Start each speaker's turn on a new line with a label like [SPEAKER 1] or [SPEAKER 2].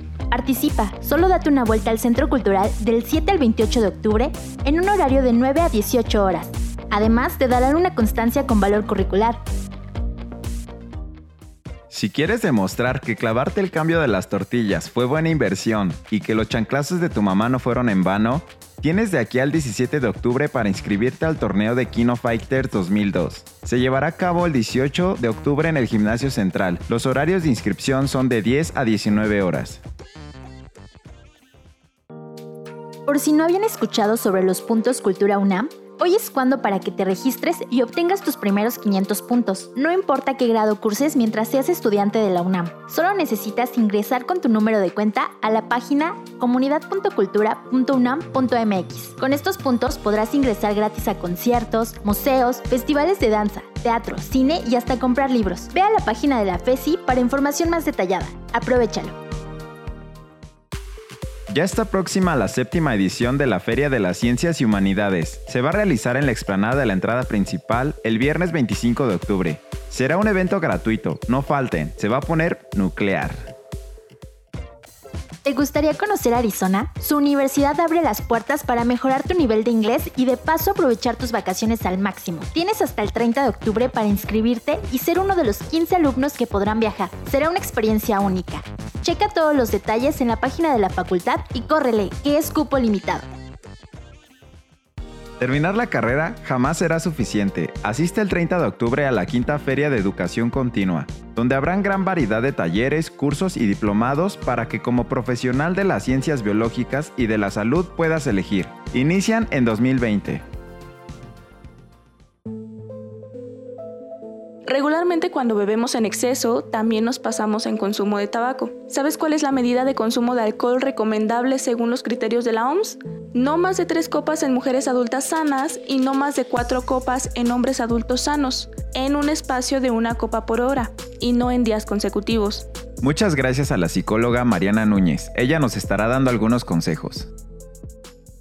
[SPEAKER 1] Participa, solo date una vuelta al Centro Cultural del 7 al 28 de octubre en un horario de 9 a 18 horas. Además, te darán una constancia con valor curricular.
[SPEAKER 2] Si quieres demostrar que clavarte el cambio de las tortillas fue buena inversión y que los chanclazos de tu mamá no fueron en vano, tienes de aquí al 17 de octubre para inscribirte al torneo de Kino Fighters 2002. Se llevará a cabo el 18 de octubre en el Gimnasio Central. Los horarios de inscripción son de 10 a 19 horas.
[SPEAKER 1] Por si no habían escuchado sobre los puntos Cultura UNAM, Hoy es cuando para que te registres y obtengas tus primeros 500 puntos. No importa qué grado curses mientras seas estudiante de la UNAM. Solo necesitas ingresar con tu número de cuenta a la página comunidad.cultura.unam.mx. Con estos puntos podrás ingresar gratis a conciertos, museos, festivales de danza, teatro, cine y hasta comprar libros. Ve a la página de la FESI para información más detallada. Aprovechalo.
[SPEAKER 2] Ya está próxima la séptima edición de la Feria de las Ciencias y Humanidades. Se va a realizar en la explanada de la entrada principal el viernes 25 de octubre. Será un evento gratuito, no falten, se va a poner nuclear.
[SPEAKER 1] ¿Te gustaría conocer Arizona? Su universidad abre las puertas para mejorar tu nivel de inglés y de paso aprovechar tus vacaciones al máximo. Tienes hasta el 30 de octubre para inscribirte y ser uno de los 15 alumnos que podrán viajar. Será una experiencia única. Checa todos los detalles en la página de la facultad y córrele, que es cupo limitado.
[SPEAKER 2] Terminar la carrera jamás será suficiente. Asiste el 30 de octubre a la quinta Feria de Educación Continua, donde habrán gran variedad de talleres, cursos y diplomados para que como profesional de las ciencias biológicas y de la salud puedas elegir. Inician en 2020.
[SPEAKER 3] Cuando bebemos en exceso, también nos pasamos en consumo de tabaco. ¿Sabes cuál es la medida de consumo de alcohol recomendable según los criterios de la OMS? No más de tres copas en mujeres adultas sanas y no más de cuatro copas en hombres adultos sanos, en un espacio de una copa por hora, y no en días consecutivos.
[SPEAKER 2] Muchas gracias a la psicóloga Mariana Núñez. Ella nos estará dando algunos consejos.